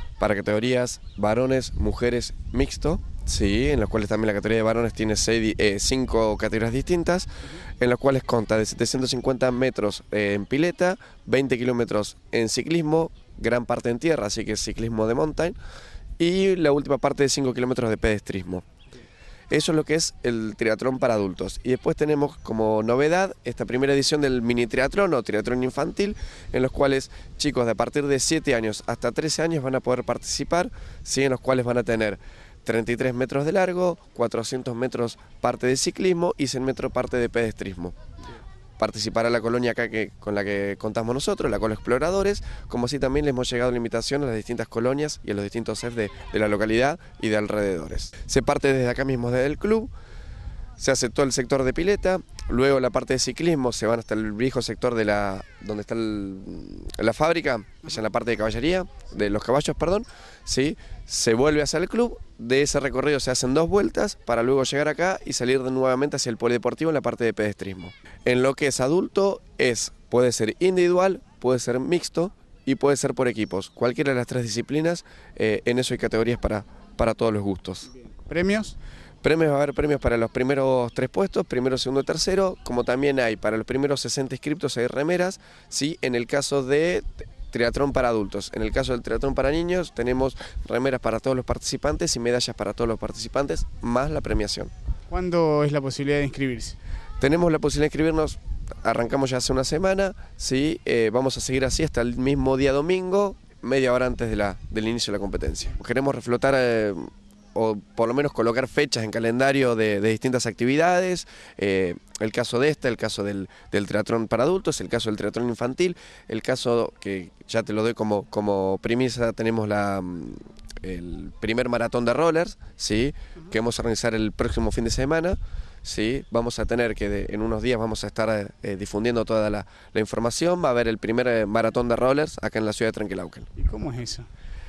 para categorías varones, mujeres, mixto, sí, en los cuales también la categoría de varones tiene seis, eh, cinco categorías distintas, en los cuales consta de 750 metros eh, en pileta, 20 kilómetros en ciclismo, gran parte en tierra, así que ciclismo de mountain, y la última parte de 5 kilómetros de pedestrismo. Eso es lo que es el triatlón para adultos. Y después tenemos como novedad esta primera edición del mini triatlón o triatlón infantil, en los cuales chicos de a partir de 7 años hasta 13 años van a poder participar, ¿sí? en los cuales van a tener 33 metros de largo, 400 metros parte de ciclismo y 100 metros parte de pedestrismo participará la colonia acá que, con la que contamos nosotros, la Colo Exploradores, como así también les hemos llegado la invitación a las distintas colonias y a los distintos CEF de, de la localidad y de alrededores. Se parte desde acá mismo, desde el club, se hace todo el sector de pileta, luego la parte de ciclismo se van hasta el viejo sector de la donde está la fábrica, allá en la parte de caballería, de los caballos, perdón, ¿sí? se vuelve hacia el club, de ese recorrido se hacen dos vueltas para luego llegar acá y salir nuevamente hacia el polideportivo en la parte de pedestrismo. En lo que es adulto es, puede ser individual, puede ser mixto y puede ser por equipos. Cualquiera de las tres disciplinas, eh, en eso hay categorías para, para todos los gustos. ¿Premios? Premios, va a haber premios para los primeros tres puestos, primero, segundo, tercero, como también hay para los primeros 60 inscriptos hay remeras, ¿sí? en el caso de triatlón para adultos. En el caso del triatlón para niños tenemos remeras para todos los participantes y medallas para todos los participantes, más la premiación. ¿Cuándo es la posibilidad de inscribirse? Tenemos la posibilidad de inscribirnos, arrancamos ya hace una semana, ¿sí? Eh, vamos a seguir así hasta el mismo día domingo, media hora antes de la, del inicio de la competencia. Queremos reflotar... Eh, o por lo menos colocar fechas en calendario de, distintas actividades, eh, el caso de esta, el caso del, del, teatrón para adultos, el caso del teatrón infantil, el caso que ya te lo doy como, como premisa, tenemos la, mm, el primer maratón de rollers, ¿sí? que vamos a organizar el próximo fin de semana. ¿sí? Vamos a tener que en unos días vamos a estar eh, difundiendo toda la, información. Va a haber el primer eh, maratón de rollers acá en la ciudad de Tranquilauquen. ¿Y cómo es eso?